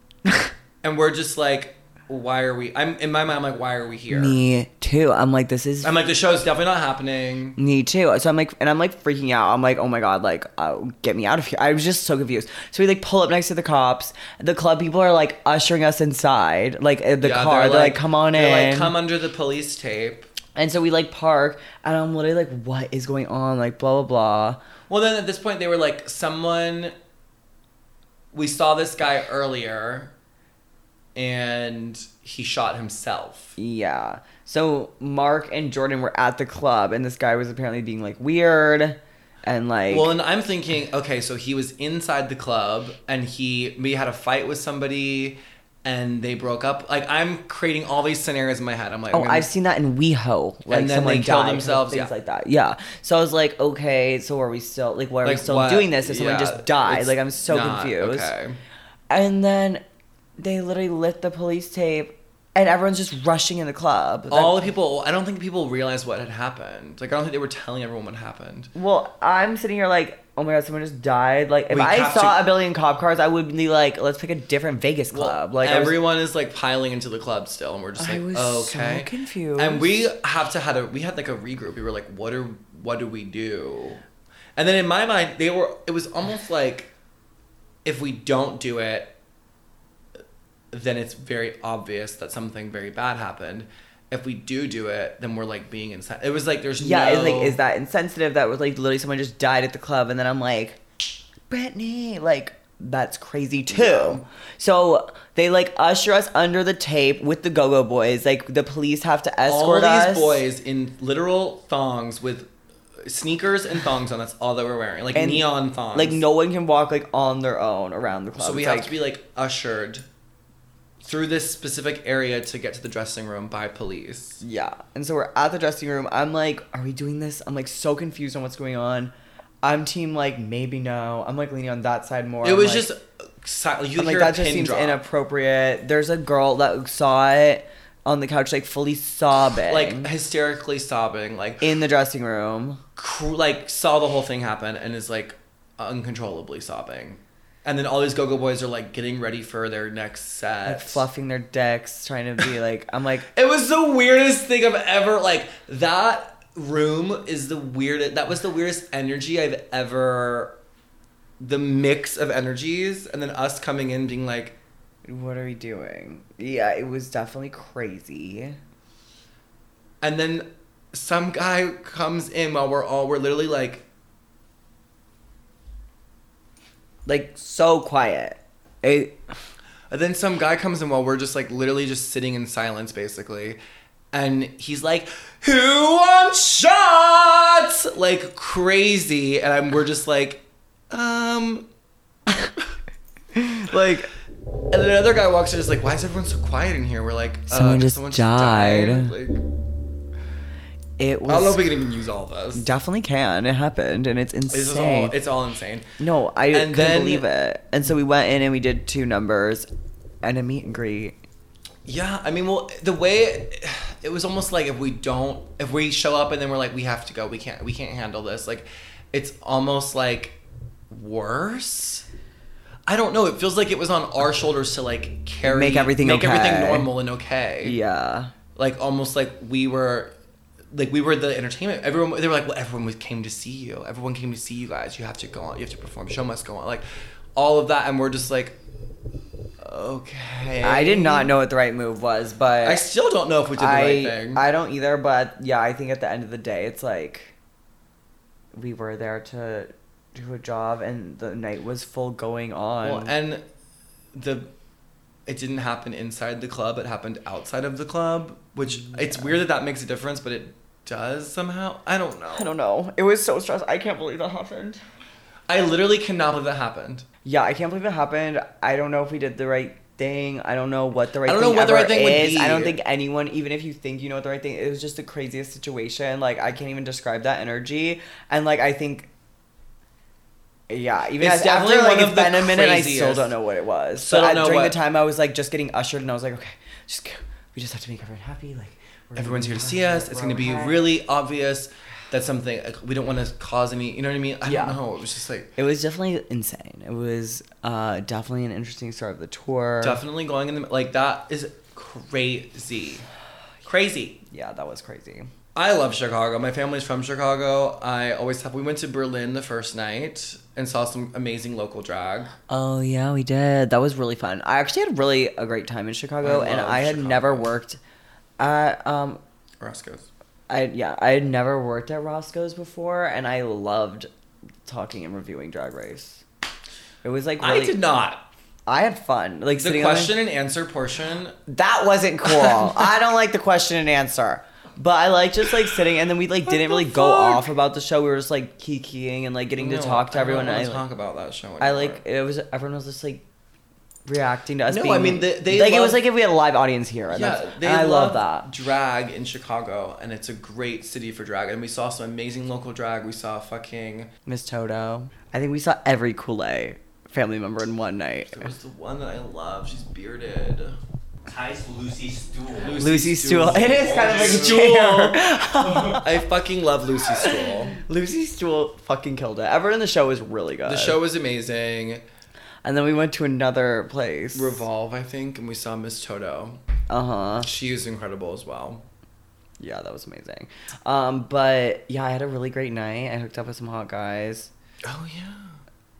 and we're just like, why are we? I'm in my mind. I'm like, why are we here? Me too. I'm like, this is I'm like, the show's definitely not happening. me too. So I'm like, and I'm like freaking out. I'm like, oh my god, like, oh, get me out of here. I was just so confused. So we like pull up next to the cops. The club people are like ushering us inside, like uh, the Yeah, car. They're like, come on in. They're like, come under the police tape. And so we like park, and I'm literally like, what is going on? Like, blah blah blah. Well, then at this point, they were like, someone. We saw this guy earlier, and he shot himself. Yeah. So Mark and Jordan were at the club, and this guy was apparently being like weird, and like Well, and I'm thinking, okay, so he was inside the club, and he maybe had a fight with somebody, and they broke up. Like I'm creating all these scenarios in my head. I'm like, oh, I'm gonna- I've seen that in WeHo, like And then they someone kill died, themselves, things yeah. like that. Yeah. So I was like, okay, so are we still like, why are like, we still what? doing this if someone Yeah, just died? it's Like I'm so not confused. Okay. And then they literally lit the police tape and everyone's just rushing in the club. That- All the people, I don't think people realized what had happened. Like, I don't think they were telling everyone what happened. well, I'm sitting here like, oh my god, someone just died. Like, if We I have saw to- a billion cop cars, I would be like, let's pick a different Vegas club. like, I was- everyone is like piling into the club still, and we're just I like, was oh, so okay. confused. And we have to had a we had like a regroup. We were like, what are what do we do? And then in my mind, they were. It was almost like if we don't do it, then it's very obvious that something very bad happened. If we do do it, then we're like being inside. It was like there's yeah, no. it's like, is that insensitive? That was like literally someone just died at the club, and then I'm like, Brittany, like that's crazy too. Yeah. So they like usher us under the tape with the Go Go Boys. Like the police have to all escort these us. boys in literal thongs with sneakers and thongs on. That's all they were wearing, like And, neon thongs. Like no one can walk like on their own around the club. So we It's have like, to be like ushered through this specific area to get to the dressing room by police. Yeah. And so we're at the dressing room. I'm like, are we doing this? I'm like so confused on what's going on. I'm team like maybe no. I'm like leaning on that side more. it I'm, was like- just si- you I'm like hear that a just pin seems drop. inappropriate. There's a girl that saw it on the couch, like fully sobbing, like hysterically sobbing, like in the dressing room. cr- like saw the whole thing happen and is like uncontrollably sobbing. And then all these go-go boys are like getting ready for their next set. Like fluffing their dicks, trying to be like, I'm like, It was the weirdest thing I've ever like that room is the weirdest that was the weirdest energy I've ever the mix of energies and then us coming in being like what are we doing? Yeah, it was definitely crazy. and then some guy comes in while we're all we're literally like Like so quiet. It, and then some guy comes in while we're just like literally just sitting in silence basically and he's like who wants shots like crazy and I'm, we're just like um like And then another guy walks in, is like, "Why is everyone so quiet in here?" We're like, uh, Someone just died. Like, I it was. don't know if we can even use all this. definitely can. It happened, and it's insane. This is all. It's all insane. No, I And couldn't then- believe it. And so we went in and we did two numbers and a meet and greet. Yeah, I mean, well, the way it was almost like if we don't, if we show up and then we're like, we have to go. We can't. We can't handle this. Like, it's almost like worse. I don't know. It feels like it was on our shoulders to like carry Make everything make everything okay. normal and okay. Yeah. like almost like we were like we were the entertainment everyone they were like well everyone was, came to see you everyone came to see you guys you have to go on you have to perform show must go on like all of that and we're just like okay I did not know what the right move was, but i still don't know if we did the I, right thing I don't either, but yeah, I think at the end of the day, it's like we were there to do a job and the night was full going on. well, and the it didn't happen inside the club it happened outside of the club which it's weird that that makes a difference but it does somehow i don't know I don't know. It was so stressful. I can't believe that happened. i literally cannot believe that happened Yeah, I can't believe it happened. I don't know if we did the right thing. I don't know what the right I don't thing know what the ever right thing would is. I be. don't think anyone, even if you think you know what the right thing, it was just the craziest situation. Like I can't even describe that energy. And like I think, yeah, even It's as, after definitely like one it's of the been a minute, I still craziest. don't know what it was. Still but don't I- know during what- the time, I was like just getting ushered, and I was like, okay, just go. we just have to make everyone happy. Like we're gonna everyone's be here to see fine, us. It's we're going to be okay. really obvious. That's something like, we don't want to cause any. You know what I mean? I Yeah. don't know. It was just like It was definitely insane. It was uh, definitely an interesting start of the tour. definitely going in the like that is crazy, crazy. Yeah, that was crazy. I love Chicago. My family's from Chicago. I always have. We went to Berlin the first night and saw some amazing local drag. Oh yeah, we did. That was really fun. I actually had really a great time in Chicago, I and love I had Chicago. never worked at um, Roscoe's. I yeah, I had never worked at Roscoe's before, and I loved talking and reviewing Drag Race. It was like really, I did not. I had fun. Like The sitting on the- question and answer portion. that wasn't cool. I don't like the question and answer. But I like just like sitting, and then we like What didn't the really go fuck? off about the show. We were just like kikiing and like getting to No, talk to everyone. I and don't I, wanna like, talk about that show. I anymore. like it was everyone was just like reacting to us. No, being, I mean, they- they like it was love- like if we had a live audience here. And Yeah, that's- they and I love, love, that. drag in Chicago, and it's a great city for drag. And we saw some amazing local drag. We saw fucking Miss Toto. I think we saw every Kool Aid family member in one night. there was the one that I love. She's bearded. Kai's Lucy stool. Lucy Stool. It is kind of like a Stool. chair. I fucking love Lucy Stool. Lucy Stool fucking killed it. Everyone in the show was really good. The show was amazing. And then we went to another place. Revolve, I think, and we saw Miss Toto. Uh huh. She was incredible as well. Yeah, that was amazing. Um, but yeah, I had a really great night. I hooked up with some hot guys. Oh yeah.